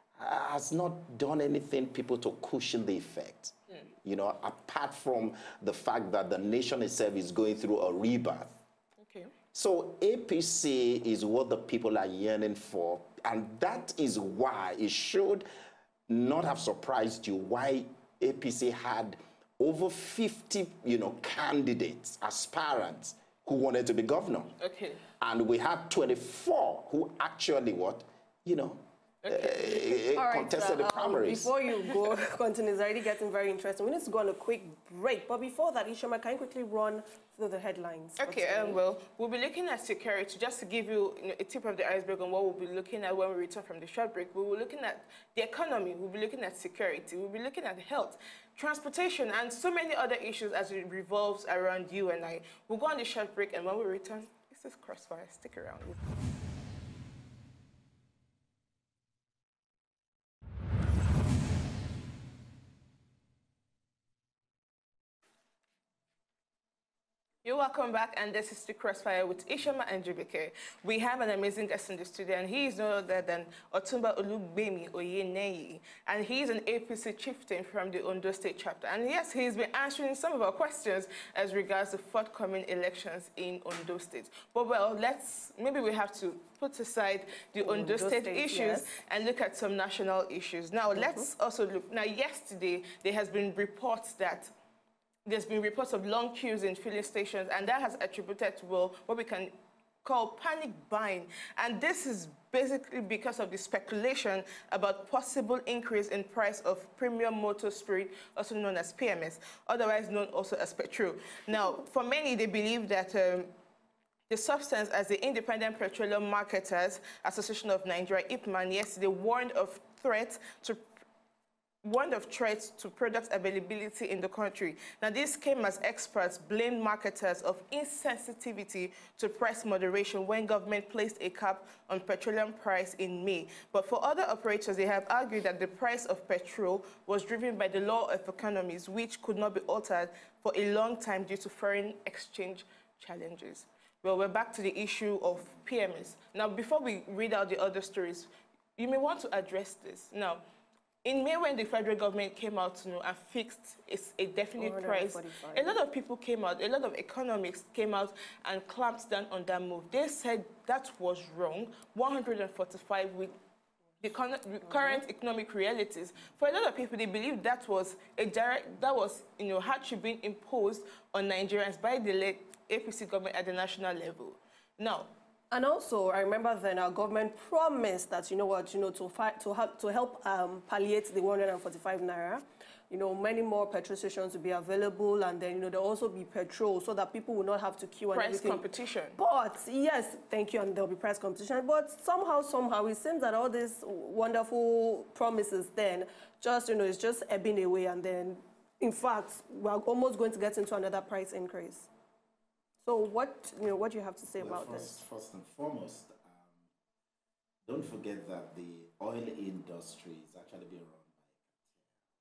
has not done anything people to cushion the effect. Hmm. You know, apart from the fact that the nation itself is going through a rebirth. So APC is what the people are yearning for, and that is why it should not have surprised you why APC had over 50, you know, candidates, aspirants who wanted to be governor. Okay. And we had 24 who actually what, you know, uh, All right, contested sir, the um, primaries. before you go, continue, it's already getting very interesting. We need to go on a quick break. But before that, Ishama, can you quickly run through the headlines? Okay, um, well, we'll be looking at security. Just to give you, you know, a tip of the iceberg on what we'll be looking at when we return from the short break, we will be looking at the economy, we'll be looking at security, we'll be looking at health, transportation, and so many other issues as it revolves around you and I. We'll go on the short break, and when we return, this is Crossfire. Stick around. You're welcome back, and this is the Crossfire with Ishama and Jubike. We have an amazing guest in the studio, and he is no other than Otunba Olugbemi Oyeneyi, and he is an APC chieftain from the Ondo State chapter. And yes, he's been answering some of our questions as regards the forthcoming elections in Ondo State. But well, let's maybe we have to put aside the Ondo, Ondo State, State, issues yes. and look at some national issues. Now, mm-hmm. let's also look. Now, yesterday there has been reports that there's been reports of long queues in filling stations, and that has attributed to well, what we can call panic buying. And this is basically because of the speculation about possible increase in price of premium motor spirit, also known as PMS, otherwise known also as petrol. Now, for many, they believe that um, the substance, as the Independent Petroleum Marketers Association of Nigeria, IPMAN, yesterday warned of threats to warned of threats to product availability in the country. Now, this came as experts blamed marketers of insensitivity to price moderation when government placed a cap on petroleum price in May. But for other operators, they have argued that the price of petrol was driven by the law of economies, which could not be altered for a long time due to foreign exchange challenges. Well, we're back to the issue of PMS. Now, before we read out the other stories, you may want to address this. Now, in May, when the federal government came out you know, and fixed a, a definite price, a lot of people came out, a lot of economists came out and clamped down on that move. They said that was wrong. 145 with the current mm -hmm. economic realities. For a lot of people, they believe that was a direct, that was, you know, hardship being imposed on Nigerians by the APC government at the national level. Now, and also, I remember then our government promised that, you know what, you know, to, fight, to, help, to help um, palliate the 145 naira, you know, many more petrol stations will be available and then, you know, there'll also be petrol so that people will not have to queue and price everything. competition. But, yes, thank you, and there'll be price competition. But somehow, somehow, it seems that all these wonderful promises then just, you know, it's just ebbing away and then, in fact, we're almost going to get into another price increase. So what, you know, what do you have to say well, about first, this? First and foremost, um, don't forget that the oil industry is actually being run